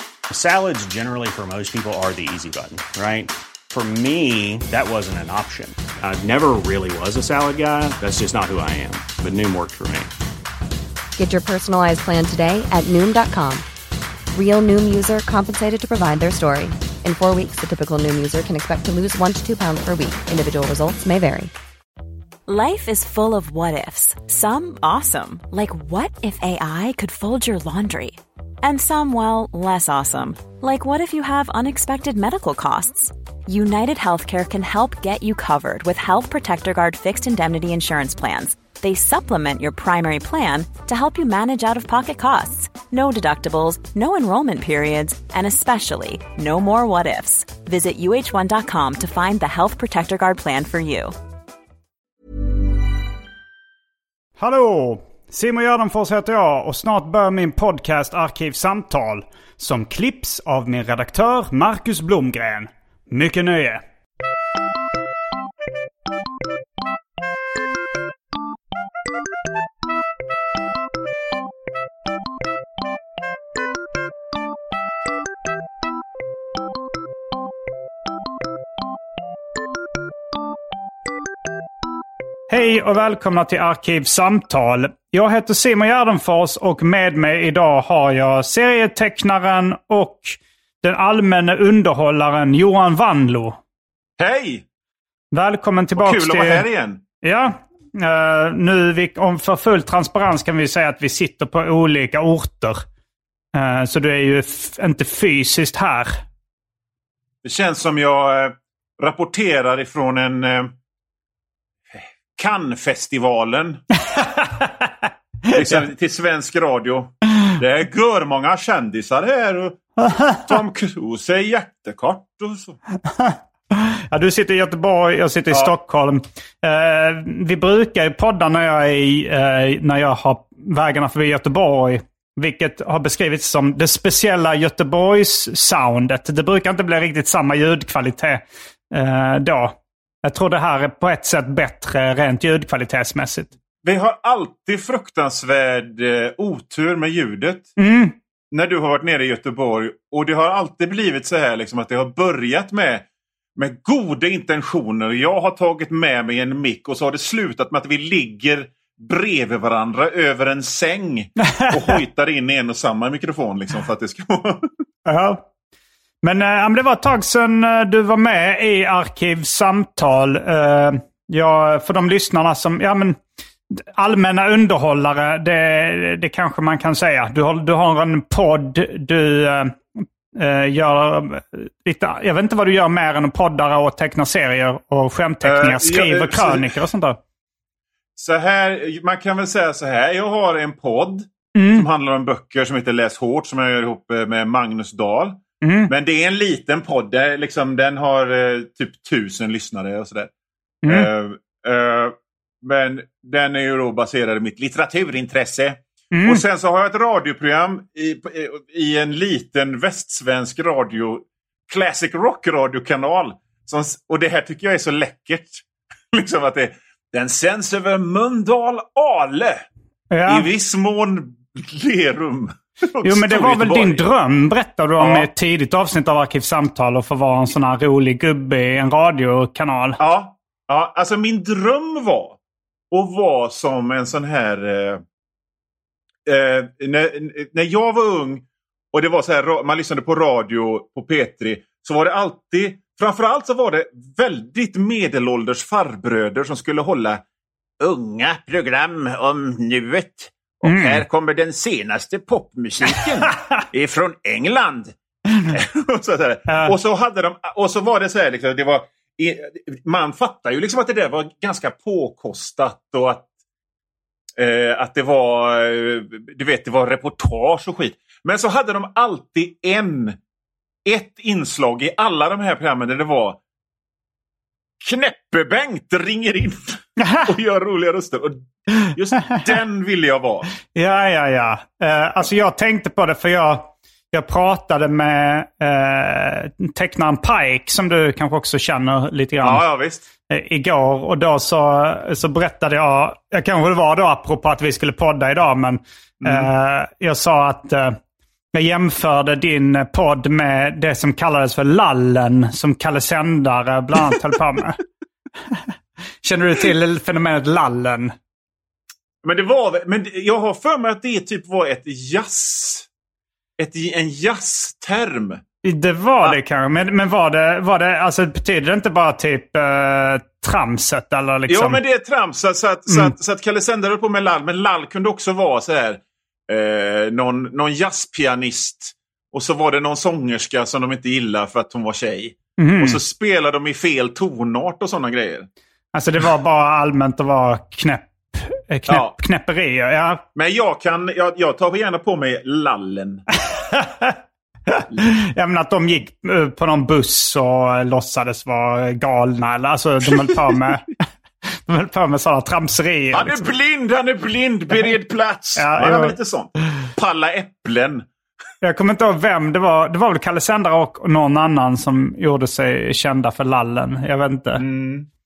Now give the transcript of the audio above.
Salads, generally, for most people, are the easy button, right? For me, that wasn't an option. I never really was a salad guy. That's just not who I am. But Noom worked for me. Get your personalized plan today at Noom.com. Real Noom user compensated to provide their story. In four weeks, the typical Noom user can expect to lose one to two pounds per week. Individual results may vary. Life is full of what ifs. Some awesome, like what if AI could fold your laundry? And some, well, less awesome, like what if you have unexpected medical costs? United Healthcare can help get you covered with Health Protector Guard fixed indemnity insurance plans. They supplement your primary plan to help you manage out of pocket costs. No deductibles, no enrollment periods, and especially no more what ifs. Visit uh1.com to find the Health Protector Guard plan for you. Hallå! Simon Gärdenfors heter jag och snart börjar min podcast Arkivsamtal. Som klipps av min redaktör Marcus Blomgren. Mycket nöje! Hej och välkomna till Arkivsamtal. Jag heter Simon Gärdenfors och med mig idag har jag serietecknaren och den allmänna underhållaren Johan Wanlo. Hej! Välkommen tillbaka Kul att vara här igen. Ja. Uh, nu vi, om för full transparens kan vi säga att vi sitter på olika orter. Uh, så du är ju inte fysiskt här. Det känns som jag uh, rapporterar ifrån en Cannes-festivalen. liksom, till svensk radio. Det är gör många kändisar här. Och Tom Cruise är jättekort och så. Ja, du sitter i Göteborg, jag sitter i ja. Stockholm. Eh, vi brukar ju podda när jag, är i, eh, när jag har vägarna förbi Göteborg. Vilket har beskrivits som det speciella Göteborgs-soundet. Det brukar inte bli riktigt samma ljudkvalitet eh, då. Jag tror det här är på ett sätt bättre rent ljudkvalitetsmässigt. Vi har alltid fruktansvärd eh, otur med ljudet. Mm. När du har varit nere i Göteborg. Och det har alltid blivit så här liksom, att det har börjat med, med goda intentioner. Jag har tagit med mig en mick och så har det slutat med att vi ligger bredvid varandra över en säng och hojtar in i en och samma mikrofon. Liksom, för att det ska vara... ja. Men äh, det var ett tag sedan äh, du var med i Arkivsamtal. Äh, ja, för de lyssnarna som... Ja, men, allmänna underhållare, det, det kanske man kan säga. Du har, du har en podd, du äh, gör lite... Jag vet inte vad du gör mer än att poddar och teckna serier och skämtteckningar. Skriver uh, krönikor och sånt där. Så här, man kan väl säga så här. Jag har en podd mm. som handlar om böcker som heter Läs hårt som jag gör ihop med Magnus Dahl. Mm. Men det är en liten podd. Liksom, den har eh, typ tusen lyssnare och sådär. Mm. Uh, uh, men den är ju då baserad i mitt litteraturintresse. Mm. Och sen så har jag ett radioprogram i, i en liten västsvensk radio, Classic Rock-radiokanal. Och det här tycker jag är så läckert. liksom att det, den sänds över Mölndal, Ale. Ja. I viss mån Lerum. Jo men det var väl din dröm berättade du om ja. i ett tidigt avsnitt av Arkivsamtal och få vara en sån här rolig gubbe i en radiokanal. Ja, ja alltså min dröm var att vara som en sån här... Eh, eh, när, när jag var ung och det var så här, man lyssnade på radio på P3 så var det alltid, framförallt så var det väldigt medelålders farbröder som skulle hålla unga program om nuet. Och mm. här kommer den senaste popmusiken ifrån England. och, så och, så hade de, och så var det så här, liksom, det var, man fattar ju liksom att det där var ganska påkostat och att, eh, att det var, eh, du vet, det var reportage och skit. Men så hade de alltid en, ett inslag i alla de här programmen där det var Knäppe-Bengt ringer in och gör roliga röster. Och just den ville jag vara. Ja, ja, ja. Uh, alltså jag tänkte på det för jag, jag pratade med uh, tecknaren Pike som du kanske också känner lite grann. Ja, ja visst. eh, igår. Och då så, så berättade jag, jag kanske det var då apropå att vi skulle podda idag, men eh, jag sa att jag jämförde din podd med det som kallades för lallen, som Kalle Sändare bland annat höll på med. Känner du till fenomenet lallen? Men det var men jag har för mig att det typ var ett jazz... Ett, en jazzterm. Det var det kanske, men, men var det, var det, alltså betyder det inte bara typ eh, tramset eller liksom? Ja, men det är trams. Så, att, så, att, så att Kalle Sändare på med lall. Men lall kunde också vara så här... Eh, någon, någon jazzpianist. Och så var det någon sångerska som de inte gillade för att hon var tjej. Mhm. Och så spelade de i fel tonart och sådana grejer. Alltså det var bara allmänt att vara knäpp, eh, knäpp, Ja. knäpperier. Ja. Men jag kan, jag, jag tar gärna på mig lallen. ja, men att de gick eh, på någon buss och låtsades vara galna. Eller, alltså de höll på med, de höll på med sådana tramserier. Han är liksom. blind, han är blind, bered plats. Ja, Ja, lite sånt. Palla äpplen. Jag kommer inte ihåg vem det var. Det var väl Kalle Sändare och någon annan som gjorde sig kända för lallen. Jag vet inte.